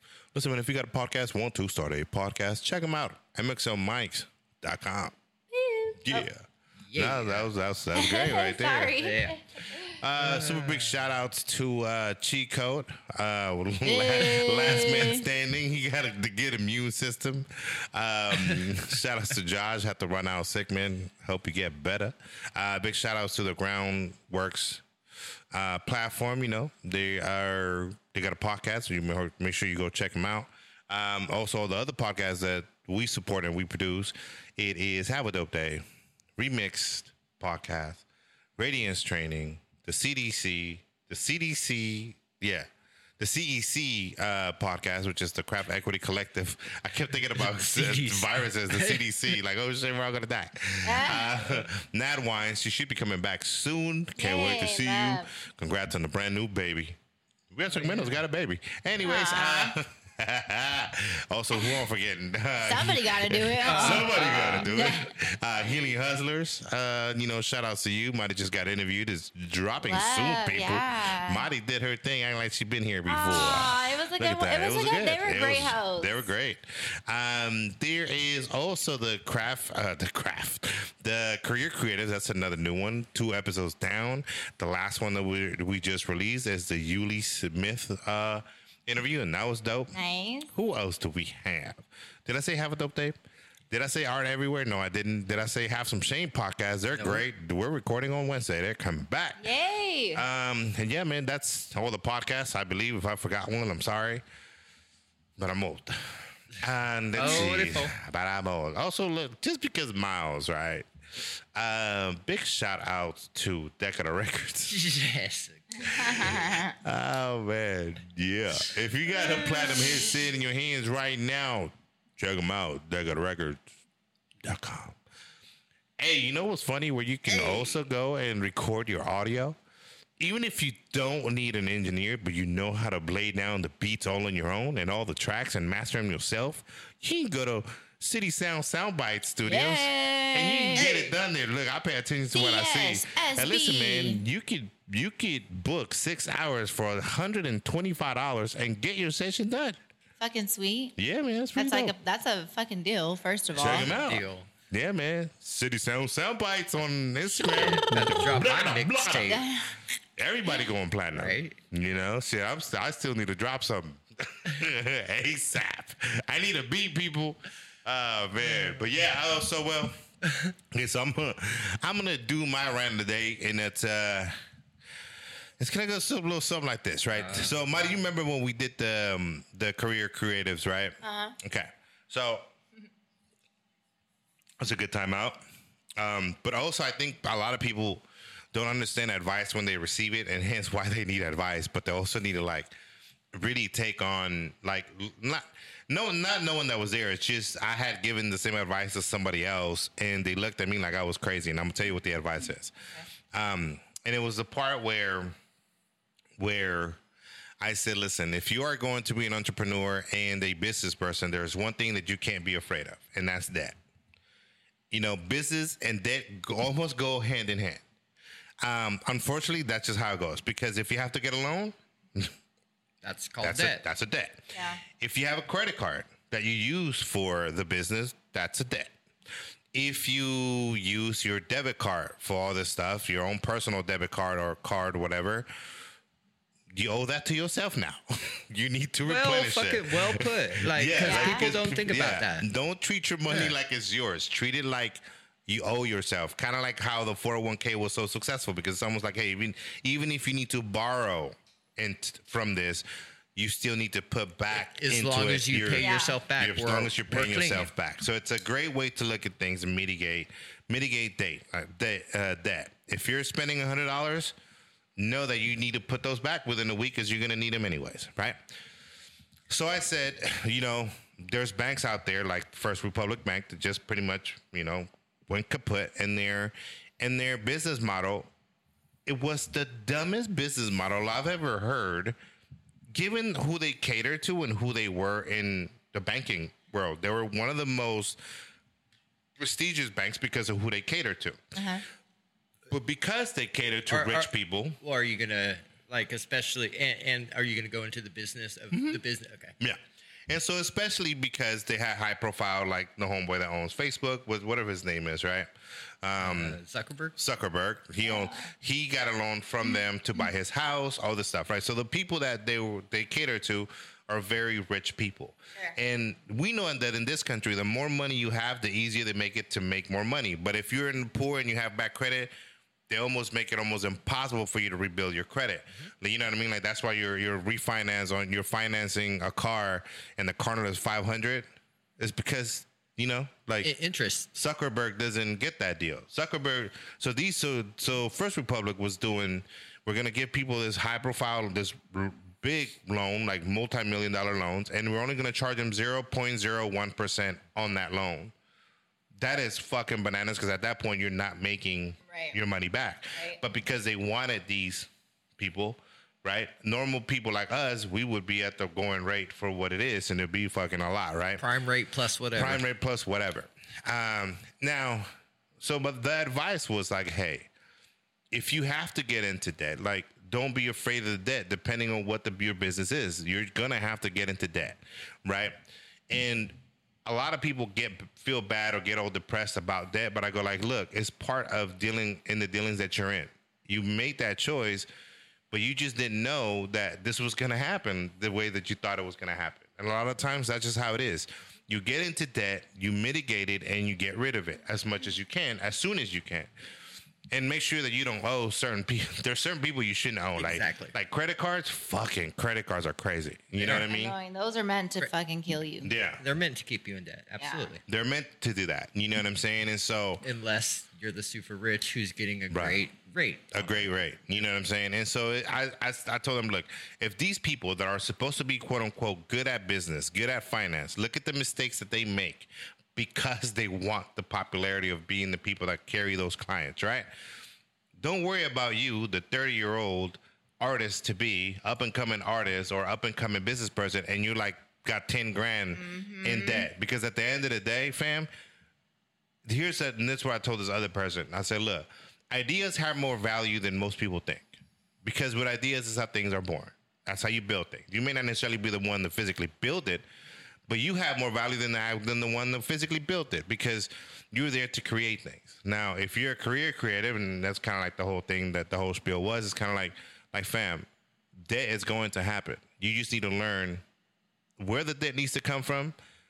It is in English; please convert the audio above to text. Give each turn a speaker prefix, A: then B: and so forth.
A: Listen, man, if you got a podcast, want to start a podcast, check them out. MXLMics.com. Yeah.
B: Yeah.
A: Nah, That, was, that was that was great right there.
C: Sorry.
B: Yeah.
A: Uh, super big shout outs to uh, Cheat Code, uh, last, last man standing. He got a, the good immune system. Um, shout outs to Josh, have to run out sick, man. Hope you get better. Uh, big shout outs to the Groundworks uh, platform. You know, they are they got a podcast. So you ma- make sure you go check them out. Um, also, the other podcast that we support and we produce, it is Have a Dope Day, Remixed Podcast, Radiance Training, the CDC, the CDC, yeah. The CEC uh, podcast, which is the Crap Equity Collective. I kept thinking about
B: CDC.
A: viruses, the CDC, like, oh shit, we're all gonna die. Uh, Nad Wine, she should be coming back soon. Can't wait to
C: Yay,
A: see you.
C: love.
A: Congrats on the brand new baby. We got Sacramento's got a baby. Anyways, uh, also, who am I forgetting? Uh,
C: Somebody got to do it. Oh,
A: Somebody got to do it. Uh, Healy Hustlers, uh, you know, shout outs to you. Mighty just got interviewed. Is dropping
C: Wow,
A: soon, people.
C: yeah.
A: Mighty did her thing, acting like she been here before.
C: Aw, it was a
A: Look
C: good
A: at
C: one.
A: that.
C: It was a good- they were
A: It
C: great
A: was-
C: hosts.
A: They were great. Um, there is also the craft, uh, the craft, the career creators. That's another new one. Two episodes down. The last one that we we just released is the Yuli Smith uh, interview, and that was dope.
C: Nice.
A: Who else do we have? Did I say have a dope day? Did I say art everywhere? No, I didn't. Did I say have some shame podcasts? They're great. We're recording on Wednesday. They're coming back.
C: Yay.
A: Um, and yeah, man, that's all the podcasts. I believe if I forgot one, I'm sorry, but I'm old. And let's
B: Oh,
A: see,
B: wonderful.
A: but I'm old. Also, look, just because Miles, right? Um, big shout out to Decada Records.
B: yes.
A: Oh man, yeah. If you got a platinum hit sitting in your hands right now, check them out. DeckOfTheRecords.com. Hey, you know what's funny? Where you can also go and record your audio, even if you don't need an engineer, but you know how to lay down the beats all on your own and all the tracks and master them yourself. You can go to City Sound Soundbite Studios. And you can get it done there. Look, I pay attention to what I see. And listen, man,
C: CSSB.
A: you could you could book six hours for hundred and twenty five dollars and get your session done.
C: fucking sweet.
A: Yeah, man, that's pretty
C: That's like a
A: dope.
C: that's a fucking deal. First of all,
A: Check 'em out.
B: Deal.
A: Yeah, man. City Sound sound bites on Instagram.
B: About to drop my
A: Blah, blah, blah.
B: mixtape.
A: Everybody going platinum,
B: Right.
A: You know, shit. I'm st- I still need to drop something ASAP. I need to beat people. Oh man, but yeah. Oh, so well. Okay, so I'm gonna I'm gonna do my rant today, and it's uh, it's gonna go some little something like this, right? so, Marty, you remember when we did the um, the career creatives, right? Uh-huh. Okay, so it's a good time out. Um, but also, I think a lot of people don't understand advice when they receive it, and hence why they need advice. But they also need to like really take on like l- not no not knowing that was there. It's just I had given the same advice to somebody else, and they looked at me like I was crazy. And I'm gonna tell you what the advice is. Um, and it was the part where where I said, listen, if you are going to be an entrepreneur and a business person, there's one thing that you can't be afraid of, and that's debt. You know, business and debt go- almost go hand in hand. Um, unfortunately, that's just how it goes because if you have to get a loan,
B: That's called
A: that's
B: debt.
A: a that's a debt.
C: Yeah.
A: If you have a credit card that you use for the business, that's a debt. If you use your debit card for all this stuff, your own personal debit card or card, whatever, you owe that to yourself now. you need to
B: well,
A: replenish
B: fuck
A: it.
B: it. Well put. Like, because
C: like,
B: people
A: because
B: don't think
A: peop-
B: about
A: yeah,
B: that.
A: Don't treat your money
B: Yeah.
A: like it's yours. Treat it like you owe yourself. Kind of like how the 401k was so successful because it's almost like, hey, even, even if you need to borrow and t- from this, you still need to put back
B: As
A: into
B: long
A: it
B: as you
A: your-
B: pay
C: Yeah.
B: yourself back.
A: as
B: we're-
A: long as you're
B: we're
A: paying
B: clean.
A: yourself back. So it's a great way to look at things and mitigate mitigate debt. Uh, debt, uh, debt. If you're spending hundred dollars, know that you need to put those back within a week because you're going to need them anyways, right? So I said, you know, there's banks out there like First Republic Bank that just pretty much, you know, went kaput, and their and their business model it was the dumbest business model I've ever heard, given who they catered to and who they were in the banking world. They were one of the most prestigious banks because of who they catered to.
C: Uh-huh.
A: But because they catered to
B: Are-
A: rich
B: are-
A: people,
B: Well, are you gonna like, especially, and, and are you gonna go into the business of the business? Okay.
A: yeah. And so, especially because they had high profile, like the homeboy that owns Facebook, was whatever his name is, right? Um,
B: Uh, Zuckerberg.
A: Zuckerberg. He owned. He got a loan from them to buy his house, all this stuff, right? So the people that they were they cater to are very rich people,
C: Sure.
A: and we know that in this country, the more money you have, the easier they make it to make more money. But if you're in poor and you have bad credit. They almost make it almost impossible for you to rebuild your credit. Like, You know what I mean? Like that's why you're you're refinance on you're financing a car and the car note is five hundred, is because you know like
B: I- interest.
A: Zuckerberg doesn't get that deal. Zuckerberg. So these. So so First Republic was doing. We're gonna give people this high profile, this r- big loan, like multi million dollar loans, and we're only gonna charge them zero point zero one percent on that loan. That is fucking bananas because at that point you're not making
C: Right.
A: your money back.
C: Right.
A: But because they wanted these people, right? Normal people like us, we would be at the going rate for what it is, and it'd be fucking a lot, right?
B: Prime rate plus whatever.
A: Prime rate plus whatever. Um, now, so but the advice was like, hey, if you have to get into debt, like don't be afraid of the debt. Depending on what the your business is, you're gonna have to get into debt, right? And a lot of people get feel bad or get all depressed about debt, but I go like, look, it's part of dealing in the dealings that you're in. You made that choice, but you just didn't know that this was gonna happen the way that you thought it was gonna happen. And a lot of times that's just how it is. You get into debt, you mitigate it, and you get rid of it as much as you can, as soon as you can and make sure that you don't owe certain people. There's certain people you shouldn't owe, like
B: Exactly.
A: like credit cards. Fucking credit cards are crazy. You know what I mean?
C: Annoying. Those are meant to fucking kill you.
A: Yeah,
B: They're meant to keep you in debt. Absolutely.
A: they're meant to do that. You know what I'm saying? And so
B: Unless you're the super rich who's getting a
A: Right.
B: great rate.
A: a great rate. You know what I'm saying? And so it, I, I I told them, look, if these people that are supposed to be quote unquote good at business, good at finance, look at the mistakes that they make because they want the popularity of being the people that carry those clients, right? don't worry about you, the 30 year old artist to be, up and coming artist or up and coming business person, and you like got 10 grand in debt. Because at the end of the day, fam, here's that, and that's what I told this other person. I said, look, ideas have more value than most people think. Because with ideas is how things are born. That's how you build things. You may not necessarily be the one to physically build it, but you have more value than the, than the one that physically built it because you're there to create things. Now, if you're a career creative, and that's kind of like the whole thing that the whole spiel was, it's kind of like, like fam, debt is going to happen. You just need to learn where the debt needs to come from,